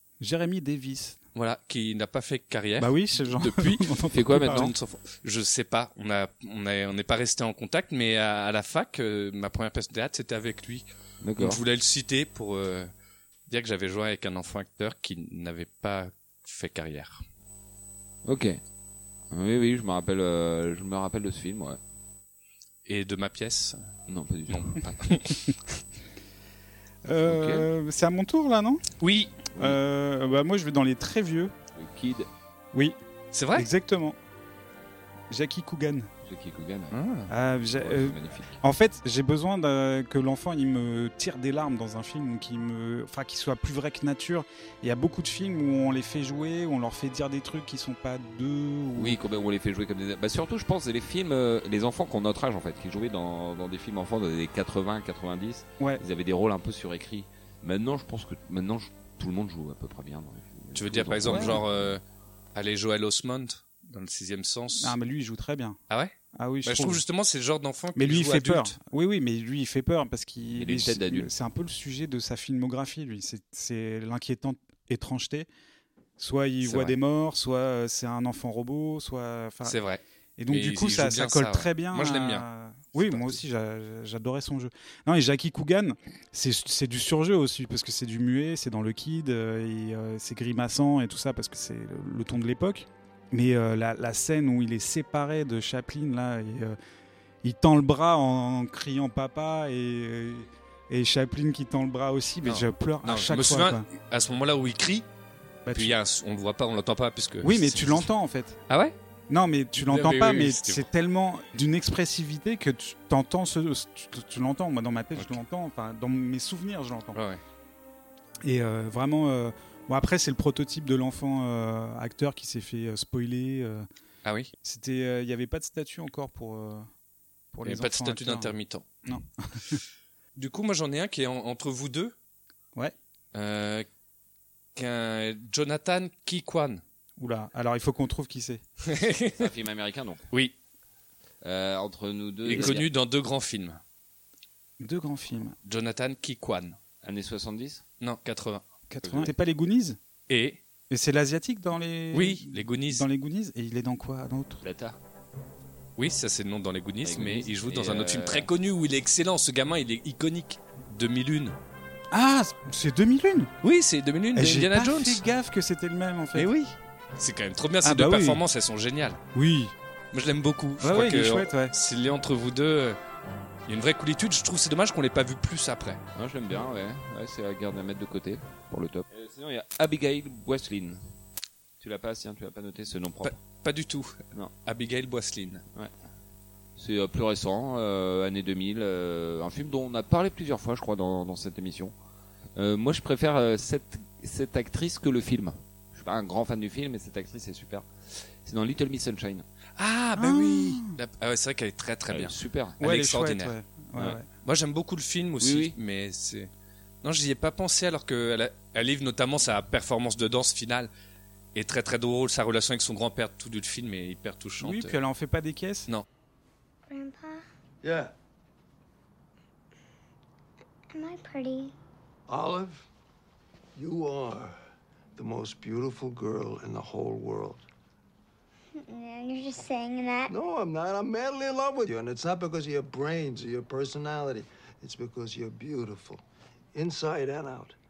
Jérémy Davis. Voilà, qui n'a pas fait carrière. Bah oui, c'est le genre. Depuis, on entend Eh, fait quoi plus maintenant parler. Don't Suffer. Je sais pas. On a, on a- on n'est pas resté en contact, mais à, à la fac, euh, ma première pièce de théâtre, c'était avec lui. gars. D'accord. Donc, je voulais le citer pour euh, dire que j'avais joué avec un enfant acteur qui n'avait pas fait carrière. Ok. Oui, oui, je me rappelle, euh, je me rappelle de ce film, ouais. Et de ma pièce, Non, pas du tout. Ah, non. pas- Euh, C'est à mon tour là, non oui, Oui. Euh, bah, Moi, je vais dans les très vieux. Le Kid. Oui, c'est vrai. exactement. Jackie Coogan. de Kikugan. Ah. Ah, j'ai- Ouais, euh, c'est magnifique. en fait, j'ai besoin d'un- que l'enfant il me tire des larmes dans un film, qui me, enfin, qui soit plus vrai que nature. Il y a beaucoup de films où on les fait jouer, où on leur fait dire des trucs qui sont pas d'eux. ou- Oui, combien on les fait jouer comme des. Bah, surtout, je pense, c'est les films, euh, les enfants qu'on notre âge en fait, qui jouaient dans, dans des films enfants dans les 80, 90. Ouais. Ils avaient des rôles un peu surécrits. Maintenant, je pense que maintenant je- tout le monde joue à peu près bien. dans les films. Tu veux Tous dire les par enfants. exemple Ouais. genre euh, allez Joel Osment dans le sixième sens. Ah, mais lui, il joue très bien. Ah ouais Ah oui, Bah, je trouve justement c'est le genre d'enfant Mais qui lui, il joue fait adulte. peur. Oui, oui, mais lui, il fait peur parce Il a qu'il. une tête d'adulte. C'est un peu le sujet de sa filmographie, lui. C'est- C'est l'inquiétante étrangeté. Soit il C'est voit vrai. des morts, soit euh, c'est un enfant robot, soit. enfin, C'est vrai. Et donc, Et du il- coup, il ça, joue ça bien colle ça, ouais. très bien. Moi, je l'aime à- Oui, moi aussi, j'a- j'adorais son jeu. Non, et Jackie Coogan, c'est c'est du surjeu aussi, parce que c'est du muet, c'est dans le kid, euh, et euh, c'est grimaçant et tout ça, parce que c'est le, le ton de l'époque. Mais euh, la, la scène où il est séparé de Chaplin, là, et, euh, il tend le bras en, en criant papa, et, euh, et Chaplin qui tend le bras aussi, mais Non. je pleure Non, à je chaque me fois. souviens- quoi. À ce moment-là où il crie, Bah, puis tu- il y a un- on le voit pas, on l'entend pas puisque Oui, mais c'est- tu l'entends en fait. Ah ouais Non, mais tu l'entends Oui, pas, oui, mais oui, c'était c'est tellement d'une expressivité que tu t'entends, ce, ce- tu, tu- tu l'entends. Moi, dans ma tête, je Ok. l'entends. Enfin, dans mes souvenirs, je l'entends. Ouais, ouais. Et euh, vraiment, euh, bon, après, c'est le prototype de l'enfant euh, acteur qui s'est fait euh, spoiler. euh. Ah oui, C'était, euh, il n'y avait pas de statut encore pour. euh, pour il n'y les a pas de enfants statut acteurs. d'intermittent. Non. du coup, moi j'en ai un qui est en- entre vous deux. Ouais. Euh, qu'un Jonathan Kikwan. Oula, alors il faut qu'on trouve qui c'est. C'est un film américain, donc. oui, Euh, entre nous deux. il est Daniel. connu dans deux grands films. Deux grands films. Jonathan Kikwan. Années 70. Non, 80. 80. T'es pas les Goonies Et Et c'est l'asiatique dans les. oui, les Goonies. Dans les Goonies Et il est dans quoi d'autre Plata. Oui, ça c'est le nom dans les Goonies, Les Goonies. mais il joue dans Et, un autre euh, film très connu où il est excellent. Ce gamin, il est iconique. 2001. Ah, c'est 2001 Oui, c'est 2001 Et Eh, J'ai d'Indiana pas Jones. fait gaffe que c'était le même en fait. Mais oui. C'est quand même trop bien. Ces Ah, deux bah oui. performances, elles sont géniales. Oui. Moi, je l'aime beaucoup. Je Ouais, crois ouais, il est que chouette, ouais. c'est lié entre vous deux. Il y a une vraie coolitude. Je trouve c'est dommage qu'on l'ait pas vu plus après. Moi, je l'aime Ah, bien, ouais. Ouais, c'est la garde à mettre de côté pour le top. Euh, sinon, il y a Abigail Breslin. Tu l'as pas, Sien, tu l'as pas noté ce nom propre. Pas du tout. Non. Abigail Boisselin. C'est euh, plus récent, euh, année 2000, euh, un film dont on a parlé plusieurs fois, je crois, dans, dans cette émission. Euh, moi, je préfère euh, cette, cette actrice que le film. Je suis pas un grand fan du film, mais cette actrice est super. C'est dans Little Miss Sunshine. Ah, bah Ah. oui. La- Ah ouais, c'est vrai qu'elle est très très Elle est bien. Super. Elle Ouais, est elle est chouette, extraordinaire. ouais. Ouais, Ouais. ouais. Moi, j'aime beaucoup le film aussi, Oui, oui. mais c'est. Non, j'y ai pas pensé alors que elle, a- elle livre notamment sa performance de danse finale est très très drôle. Sa relation avec son grand-père tout du film est hyper touchante. Oui, puis elle en fait pas des caisses. Grandpa, Yeah. am I pretty? Olive, you are the most beautiful girl in the whole world. You're just saying that. No, I'm not. I'm madly in love with you. And it's not because of your brains or your personality, it's because you're beautiful, inside and out.